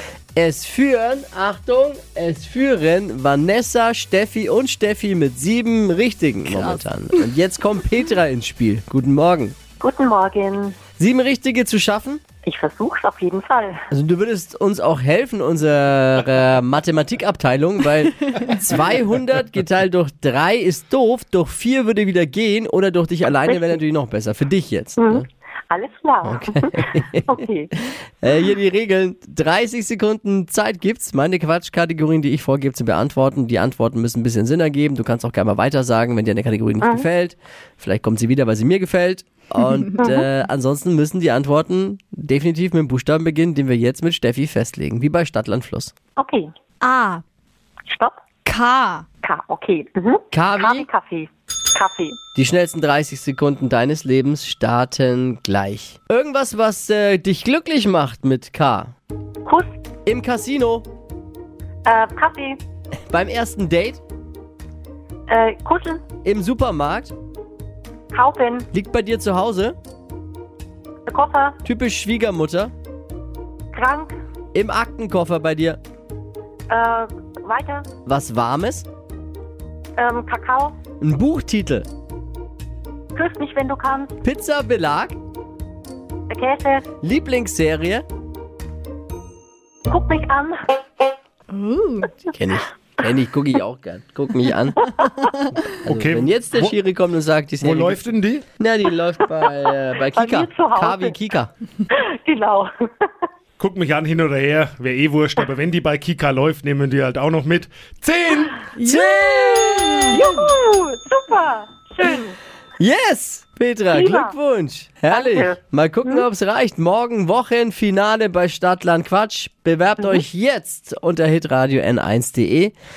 Es führen, Achtung, es führen Vanessa, Steffi und Steffi mit sieben richtigen momentan. Und jetzt kommt Petra ins Spiel. Guten Morgen. Guten Morgen. Sieben richtige zu schaffen? Ich versuch's auf jeden Fall. Also du würdest uns auch helfen, unsere Mathematikabteilung, weil 200 geteilt durch 3 ist doof, durch 4 würde wieder gehen oder durch dich alleine wäre natürlich noch besser. Für dich jetzt. Ne? Alles klar. Okay. Äh, hier die Regeln. 30 Sekunden Zeit gibt's, meine Quatschkategorien, die ich vorgebe, zu beantworten. Die Antworten müssen ein bisschen Sinn ergeben. Du kannst auch gerne mal weitersagen, wenn dir eine Kategorie nicht gefällt. Vielleicht kommt sie wieder, weil sie mir gefällt. Und äh, ansonsten müssen die Antworten definitiv mit dem Buchstaben beginnen, den wir jetzt mit Steffi festlegen. Wie bei Stadtland Fluss. Okay. A. Stopp. K. K. Okay. Mhm. K K wie wie? Kaffee. Kaffee. Die schnellsten 30 Sekunden deines Lebens starten gleich. Irgendwas, was äh, dich glücklich macht mit K. Kuss. Im Casino, Äh, Kaffee. beim ersten Date, Äh, Kuscheln. im Supermarkt, Kaufen. liegt bei dir zu Hause, Koffer. typisch Schwiegermutter, Krank. im Aktenkoffer bei dir, Äh, weiter. was Warmes, Ähm, Kakao. ein Buchtitel, Küss mich, wenn du kannst. Pizzabelag, Äh, Käse. Lieblingsserie, Guck mich an. Uh. Kenn ich. Kenn ich, gucke ich auch gern. Guck mich an. Also, Okay, Wenn jetzt der wo- Schiri kommt und sagt, die Wo Serie läuft denn die? Na, die läuft bei, äh, bei Bei Kika. mir zu Hause. KW Kika. Genau. Guck mich an, hin oder her, wäre eh wurscht, aber wenn die bei Kika läuft, nehmen wir die halt auch noch mit. Zehn! Juhu. Super. Schön. Yes! Petra, Prima. Glückwunsch! Herrlich! Danke. Hm? Mal gucken, ob's ob es reicht. Morgen Wochenfinale bei Stadtland Quatsch. Bewerbt Mhm. euch jetzt unter hitradio n1.de.